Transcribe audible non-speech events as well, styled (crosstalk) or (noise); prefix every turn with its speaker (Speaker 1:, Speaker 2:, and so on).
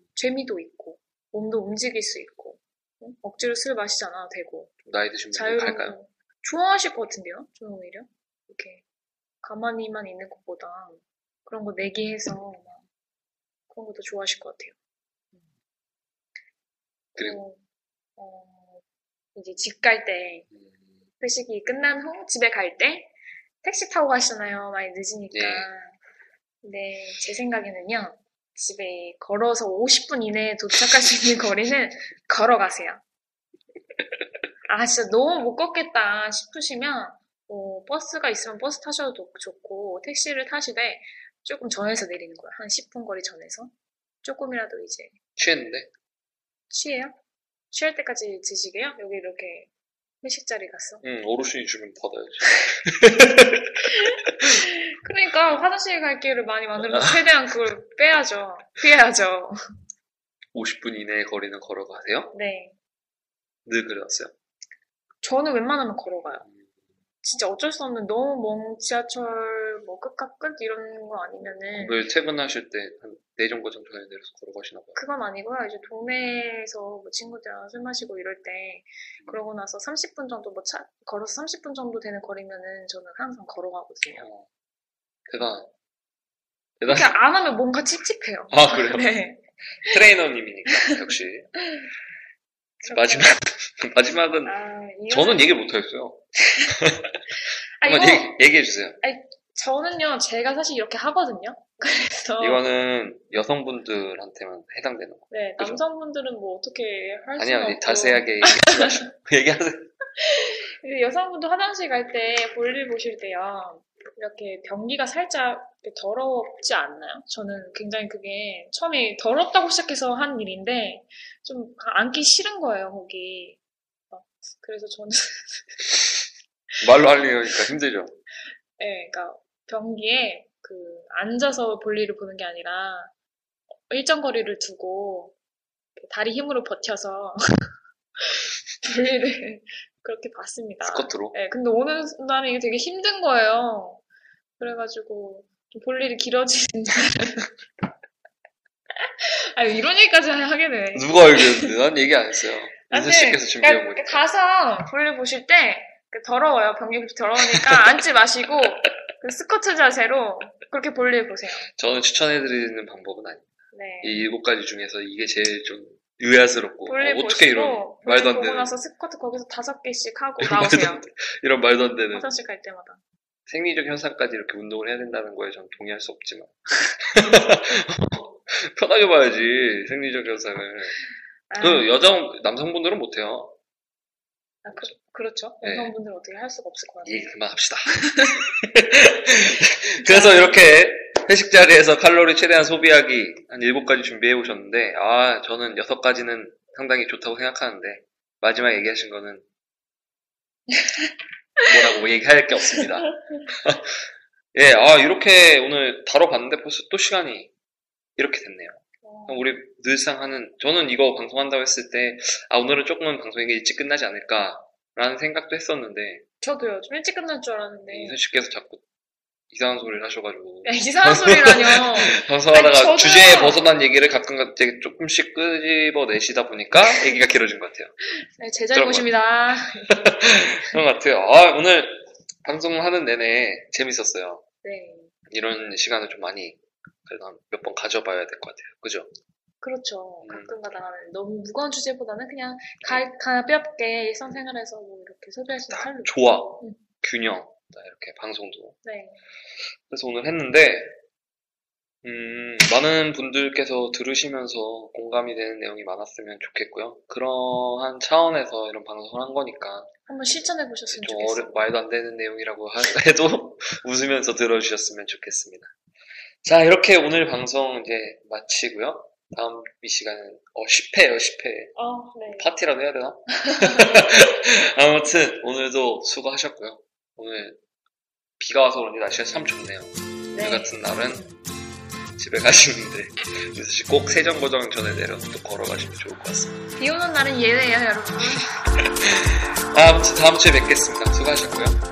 Speaker 1: 재미도 있고 몸도 움직일 수 있고 응? 억지로 술 마시지 않아도 되고
Speaker 2: 나이 드신 분들 음, 갈까요?
Speaker 1: 자유로운 좋아하실 것 같은데요? 저는 오히려 이렇게 가만히만 있는 것보다 그런 거 내기해서 막 그런 것도 좋아하실 것 같아요. 그리고 어, 이제 집 갈 때
Speaker 2: 음,
Speaker 1: 회식이 그 끝난 후 집에 갈 때 택시 타고 가시잖아요. 많이 늦으니까.
Speaker 2: 예.
Speaker 1: 근데 제 생각에는요. 집에 걸어서 50분 이내에 도착할 수 있는 거리는 걸어가세요. 아, 진짜 너무 못 걷겠다 싶으시면 뭐 버스가 있으면 버스 타셔도 좋고 택시를 타시되 조금 전에서 내리는 거예요. 한 10분 거리 전에서. 조금이라도 이제
Speaker 2: 취했는데
Speaker 1: 취해요? 취할 때까지 드시게요? 여기 이렇게 회식 자리 갔어.
Speaker 2: 응, 음, 어르신이 주면 받아야지.
Speaker 1: 그러니까 화장실 갈 기회를 많이 만들면
Speaker 2: 아.
Speaker 1: 최대한 그걸 빼야죠. 피해야죠.
Speaker 2: 50분 이내에 거리는 걸어가세요?
Speaker 1: 네.
Speaker 2: 늘 그래왔어요.
Speaker 1: 저는 웬만하면 걸어가요. 진짜 어쩔 수 없는 너무 먼 지하철 뭐 끝과 끝 이런 거 아니면은
Speaker 2: 늘 퇴근하실 때한 4정거장 전에 내려서 걸어가시나 봐요.
Speaker 1: 그건 아니고요. 이제 동네에서 뭐 친구들이랑 술 마시고 이럴 때 그러고 나서 30분 정도 뭐 차, 걸어서 30분 정도 되는 거리면은 저는 항상 걸어가거든요.
Speaker 2: 어, 대단해.
Speaker 1: 이렇게
Speaker 2: 대단해.
Speaker 1: 안 하면 뭔가 찝찝해요.
Speaker 2: 아, 그래요?
Speaker 1: 그러니까. 네. 그렇죠.
Speaker 2: 트레이너님이니까, 역시. (laughs) 마지막, (laughs) 마지막은
Speaker 1: 아, 이
Speaker 2: 저는 얘기 못하겠어요.
Speaker 1: 아,
Speaker 2: 한번
Speaker 1: 이거-
Speaker 2: 얘기, 해주세요
Speaker 1: 저는요, 제가 사실 이렇게 하거든요. (laughs) 그래서
Speaker 2: 이거는 여성분들한테만 해당되는 거.
Speaker 1: 네,
Speaker 2: 그죠?
Speaker 1: 남성분들은 뭐 어떻게 할
Speaker 2: 아니요,
Speaker 1: 수는
Speaker 2: 아니,
Speaker 1: 없고 (laughs)
Speaker 2: 자세하게 얘기하지 마시고. 얘기하세요.
Speaker 1: 근데 여성분도 화장실 갈 때 볼일 보실 때요 이렇게 변기가 살짝 이렇게 더럽지 않나요? 저는 굉장히 그게 처음에 더럽다고 시작해서 한 일인데 좀 앉기 싫은 거예요 거기 어, 그래서 저는 (laughs)
Speaker 2: 말로 하려니까 힘들죠.
Speaker 1: 네, 그러니까 변기에 그 앉아서 볼일을 보는 게 아니라 일정 거리를 두고 이렇게 다리 힘으로 버텨서 (laughs) 볼일을 그렇게 봤습니다.
Speaker 2: 스쿼트로.
Speaker 1: 네, 근데 오는 날은 이게 되게 힘든 거예요. 그래가지고 좀 볼일이 (laughs) 길어지는 날은- 아, 이런 얘기까지 하게 되네.
Speaker 2: 누가 알겠는데? 난 얘기 안 했어요.
Speaker 1: 아,
Speaker 2: 민수
Speaker 1: 근데
Speaker 2: 씨께서 준비한
Speaker 1: 그러니까
Speaker 2: 거니까.
Speaker 1: 가서 볼일 보실 때 그 더러워요. 변기부터 더러우니까 (laughs) 앉지 마시고 그 스쿼트 자세로 그렇게 볼일 보세요.
Speaker 2: 저는 추천해드리는 방법은 아니에요.
Speaker 1: 네.
Speaker 2: 이 일곱 가지 중에서 이게 제일 좀 의아스럽고,
Speaker 1: 볼일
Speaker 2: 어,
Speaker 1: 보시고
Speaker 2: 어떻게 이런, 말도 안
Speaker 1: 보고
Speaker 2: 되는,
Speaker 1: 나서 스쿼트 거기서 다섯 개씩 하고
Speaker 2: 말도
Speaker 1: 나오세요.
Speaker 2: 안 되- 이런 말도 안 되는
Speaker 1: 화장실 갈 때마다.
Speaker 2: 생리적 현상까지 이렇게 운동을 해야 된다는 거에 전 동의할 수
Speaker 1: (laughs)
Speaker 2: 없지만. (laughs) 편하게 봐야지, 생리적 현상을.
Speaker 1: 아,
Speaker 2: 그 여자, 남성분들은 못해요.
Speaker 1: 아, 그, 그렇죠.
Speaker 2: 네.
Speaker 1: 여성분들 은 어떻게 할 수가 없을 것 같아요.
Speaker 2: 얘기 그만합시다. (laughs) 그래서 이렇게 회식 자리에서 칼로리 최대한 소비하기 한 일곱 가지 준비해 오셨는데, 아, 저는 여섯 가지는 상당히 좋다고 생각하는데, 마지막 얘기하신 거는 뭐라고 얘기할 게 없습니다. (laughs) 예, 아, 이렇게 오늘 다뤄봤는데 벌써 또 시간이 이렇게 됐네요.
Speaker 1: 어,
Speaker 2: 그럼 우리 늘상 하는, 저는 이거 방송한다고 했을 때, 아, 오늘은 조금은 방송이 일찍 끝나지 않을까라는 생각도 했었는데,
Speaker 1: 저도요. 좀 일찍 끝날 줄 알았는데.
Speaker 2: 이순 씨께서 자꾸 이상한 소리를 하셔가지고 (laughs)
Speaker 1: 야, 이상한 소리라뇨. 네. 아니,
Speaker 2: 방송하다가
Speaker 1: 저도요.
Speaker 2: 주제에 벗어난 얘기를 가끔 갑자기 조금씩 끄집어 내시다 보니까 얘기가 길어진 것 같아요.
Speaker 1: 네, 제 잘못입니다.
Speaker 2: 그런 것 같아요. 아, 오늘 방송하는 내내 재밌었어요.
Speaker 1: 네.
Speaker 2: 이런 시간을 좀 많이 그래도 몇 번 가져봐야 될 것 같아요. 그죠?
Speaker 1: 그렇죠.
Speaker 2: 음.
Speaker 1: 가끔가다 나는 너무 무거운 주제보다는 그냥 가, 가볍게 일상생활에서 뭐 이렇게 소비할 수 있는 칼로.
Speaker 2: 좋아.
Speaker 1: 음.
Speaker 2: 균형. 이렇게 방송도.
Speaker 1: 네.
Speaker 2: 그래서 오늘 했는데, 음, 많은 분들께서 들으시면서 공감이 되는 내용이 많았으면 좋겠고요. 그러한 차원에서 이런 방송을 한 거니까,
Speaker 1: 한번 실천해 보셨으면
Speaker 2: 좀
Speaker 1: 좋겠어요.
Speaker 2: 어려- 말도 안 되는 내용이라고 하- 해도 (laughs) 웃으면서 들어주셨으면 좋겠습니다. 자, 이렇게 오늘 방송 이제 마치고요. 다음 이 시간은, 어, 10회예요, 10회.
Speaker 1: 어, 네.
Speaker 2: 파티라도 해야
Speaker 1: (laughs)
Speaker 2: 되나? 아무튼 오늘도 수고하셨고요. 오늘 비가 와서 그런지 날씨가 참 좋네요. 오늘 같은 날은 집에 가시는데 그래서 꼭 세정거장 전에 내려서 또 걸어가시면 좋을 것 같습니다.
Speaker 1: 비 오는 날은 예외예요, 여러분.
Speaker 2: 아무튼 다음 주에 뵙겠습니다. 수고하셨고요.